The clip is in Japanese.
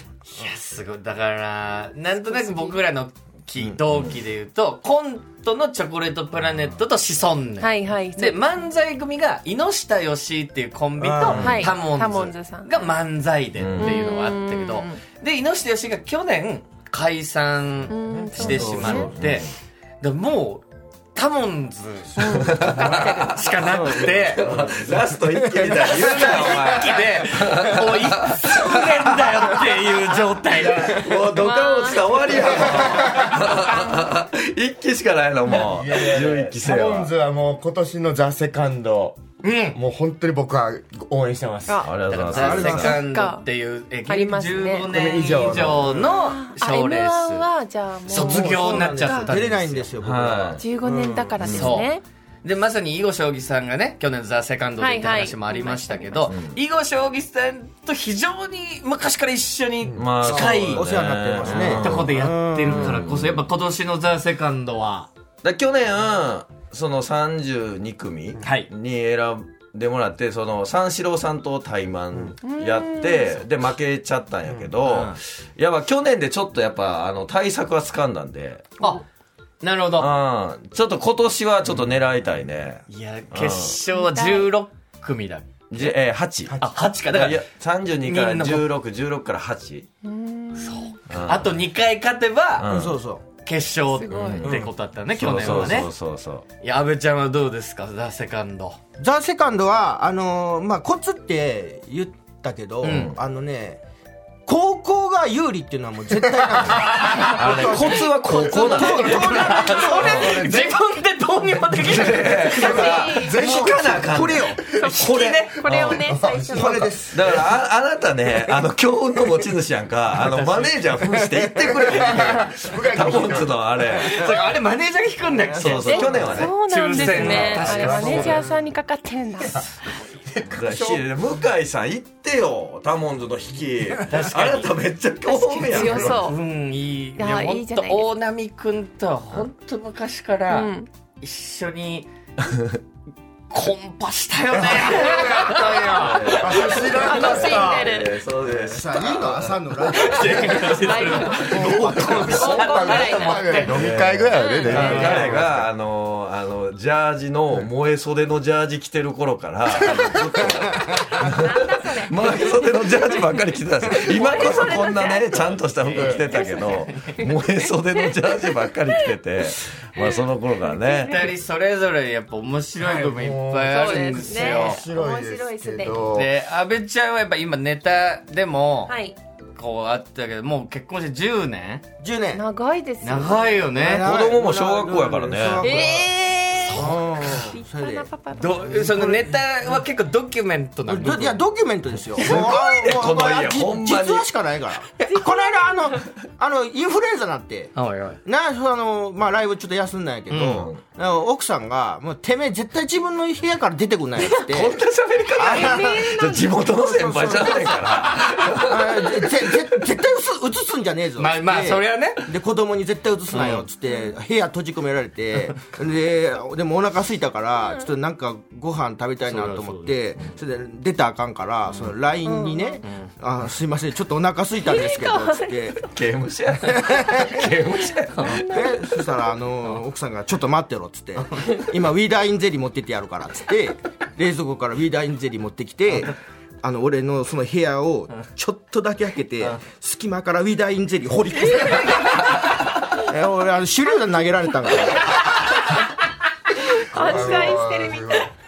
いやすごいだからなんとなく僕らの期同期で言うと、コントの「チョコレートプラネット」と「シソンヌ」はいはい。で漫才組が猪下よしっていうコンビとはいタモンズ,、タモンズさんが漫才でっていうのがあったけどで猪下よしが去年解散してしまってでもうタモンズしかなくて。ラスト一気みたいに言うなよお前一期でもう一周年だよっていう状態もうドカン落ちた終わりやもう一期しかないのもう11期生タモンはズはもう今年のザ・セカンドうんもう本当に僕は応援してますあありがとうございザ・ますセカンドっていう、え、ありますね15年以上の賞レーあ M1 ス。はじゃあもう卒業になっちゃったんで出れすないんですよ僕らは、は15年だからですね。で、まさに囲碁将棋さんがね、去年のザ・セカンドでって話もありましたけど、囲碁将棋さんと非常に昔から一緒にいまあ近いそうだねお世話になってますねとこでやってるからこそ、やっぱ今年のザ・セカンドは、だ去年その32組はいに選んでもらってその三四郎さんと対マンやってで負けちゃったんやけどやっぱ去年でちょっとやっぱあの対策は掴んだんであ、なるほうど。んちょっと今年はちょっと狙いたいねいや、決勝16組だ。じえー8あ、8か。だからいや、32からみんな1616から8あと2回勝てば、うんそうそう決勝ってことだったよね、去年はねそうそうそうそういや安部ちゃんはどうですかザ・セカンドザ・セカンドは、あのーまあ、コツって言ったけど、あのね、高校が有利っていうのはもう絶対なあのねコツは高校だねのよ。トーナメント自分でどうにもできない全国かなあかんこれよ これ これをね、最初の。これです。だからああな たねあの強運の持ち主やんかあのマネージャー封して言ってく れタモンズのあれそうかあれマネージャーが引くんだっけそうそう去年はねそうなんですね。抽選あれマネージャーさんにかかってんだ。向井さん行ってよタモンズの引きあなためっちゃ強運やん強そう。んいいいやでもいいじゃほなんいとで大波すか君とは本当昔からうん一緒にコンパした よね楽しんでる。えーそうですさあ、いいの朝のラジライブ。合コンぐらいの。飲み会ぐらいよねでもね彼があのあのジャージの燃え袖のジャージ着てる頃からあのずっと燃え袖のジャージばっかり着てたんですよ今こそこんなねちゃんとした服着てたけ ど燃え袖のジャージばっかり着ててまあその頃からね二人それぞれやっぱ面白い部分いっぱいあるんですよ、はいもう面白いですけどで阿部ちゃんはやっぱ今ネタでもはい。こうあったけどもう結婚して10年オ10年。長いですよ。長いよね子供も小学校やからね小学校ええうん立それ派でなパパ。どそのネタは結構ドキュメントな部どいや分ドキュメントですよ。すごいこの家ほんまに実はしかないから。この間あのあのインフルエンザなって。おいおいなそのまあ、ライブちょっと休んだんやけど、なんか奥さんが、もうてめえ、絶対自分の部屋から出てこないっつって、 こんな喋り方じゃあ地元の先輩じゃないからあぜぜ絶対うつうつすんじゃねえぞっつっまあてまあそりゃねで子供に絶対うつすなよっつって、部屋閉じ込められ てででもお腹空いたからちょっとなんかご飯食べたいなと思ってそれで出たらあかんから、その LINE にね、あ「すいませんちょっとお腹空いたん ですけど」っつって。刑務所やね刑務所やねえそしたらあの奥さんが「ちょっと待ってろ」っつって「今ウィーダーインゼリー持ってってやるから」っつって冷蔵庫からウィーダーインゼリー持ってきてあの俺のその部屋をちょっとだけ開けて隙間からウィーダーインゼリー掘り 込んでえ俺あの手榴弾投げられたんから安心してるみたい。